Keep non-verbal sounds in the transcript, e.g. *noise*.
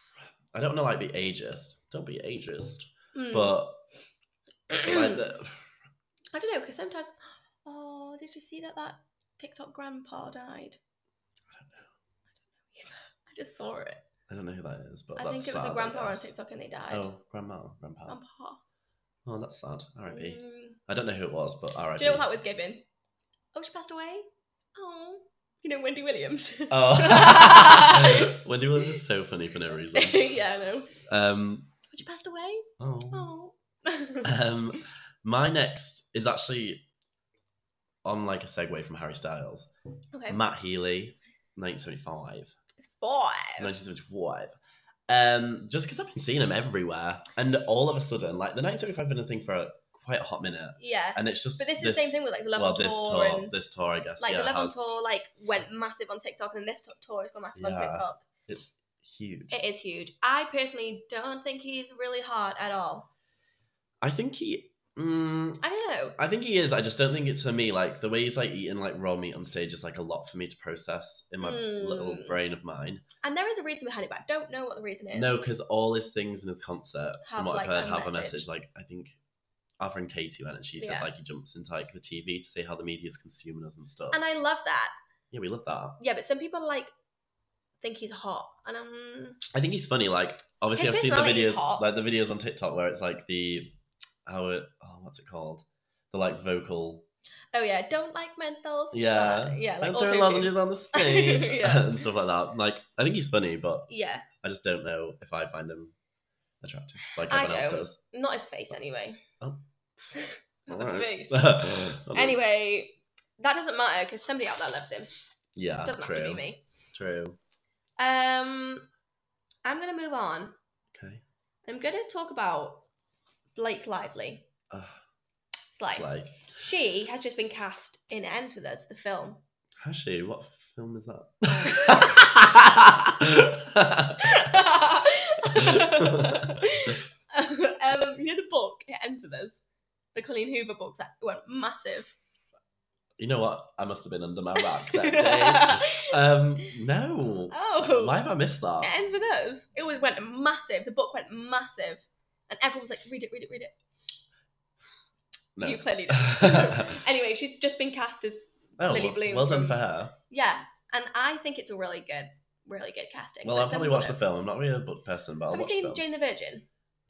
I don't know. Like, be ageist. Don't be ageist. Mm. *clears throat* But like, the, I don't know because sometimes, oh, did you see that that TikTok grandpa died? I just saw it. I don't know who that is, but I that's think it was sad, a I grandpa on guess. TikTok and they died. Oh, grandma, grandpa. Grandpa. Oh, that's sad. R.I.P. Mm. I don't know who it was, but R.I.P. Do you know what that was given? Oh, she passed away? Oh. You know, Wendy Williams. Oh, *laughs* Wendy Williams is so funny for no reason. *laughs* *laughs* yeah, I know. Um, Oh, she passed away? oh. Oh. *laughs* um, my next is actually on like a segue from Harry Styles, okay. Matt Healy, 1975, it's five. 1975. Um, just because I've been seeing him everywhere, and all of a sudden, like the 1975 been a thing for quite a hot minute, Yeah. and it's just But this is the same thing with like the Love well, on this Tour tour, and this tour, I guess. like yeah, the Love on has- Tour like went massive on TikTok and this t- tour has gone massive on Yeah. TikTok. It's huge. It is huge. I personally don't think he's really hot at all. I think he. Mm, I don't know. I think he is. I just don't think it's for me. Like the way he's like eating like raw meat on stage is like a lot for me to process in my Mm. little brain of mine. And there is a reason behind it, but I don't know what the reason is. No, because all his things in his concert, Have, from what like, I've a heard, have a message. message. Like I think our friend Katie went and she said Yeah. like he jumps into like the TV to see how the media is consuming us and stuff. And I love that. yeah, we love that. Yeah, but some people like think he's hot, and um, I think he's funny. Like obviously, His I've seen the personality is videos, hot. like the videos on TikTok where it's like the how it oh what's it called the like vocal oh yeah, don't like menthols. yeah Uh, yeah, like like throwing auto lozenges *laughs* on the stage Yeah. *laughs* and stuff like that. Like I think he's funny, but Yeah, I just don't know if I find him attractive like I everyone else don't. does. not his face anyway. Oh. *laughs* Not the Alright. face. *laughs* anyway, that doesn't matter because somebody out there loves him. yeah, doesn't true, have to be me. true. Um, I'm gonna move on. Okay, I'm gonna talk about Blake Lively. Ugh, Sly. it's like She has just been cast in Ends with Us, the film. *laughs* *laughs* has she? What film is that? um, you know the book, It Ends With Us? The Colleen Hoover book that went massive. you know what? I must have been under my rock *laughs* that day. um, no. oh. Why have I missed It that? Ends With Us. It was, went massive. The book went massive. And everyone was like, read it, read it, read it. No. *laughs* You clearly don't. oh, anyway, she's just been cast as, Lily well- Bloom well done from- for her. yeah. And I think it's really good. really good casting. Well, but I'll probably someone watch the would've. film. I'm not really a book person, but I'll Have you watch seen the film. Jane the Virgin?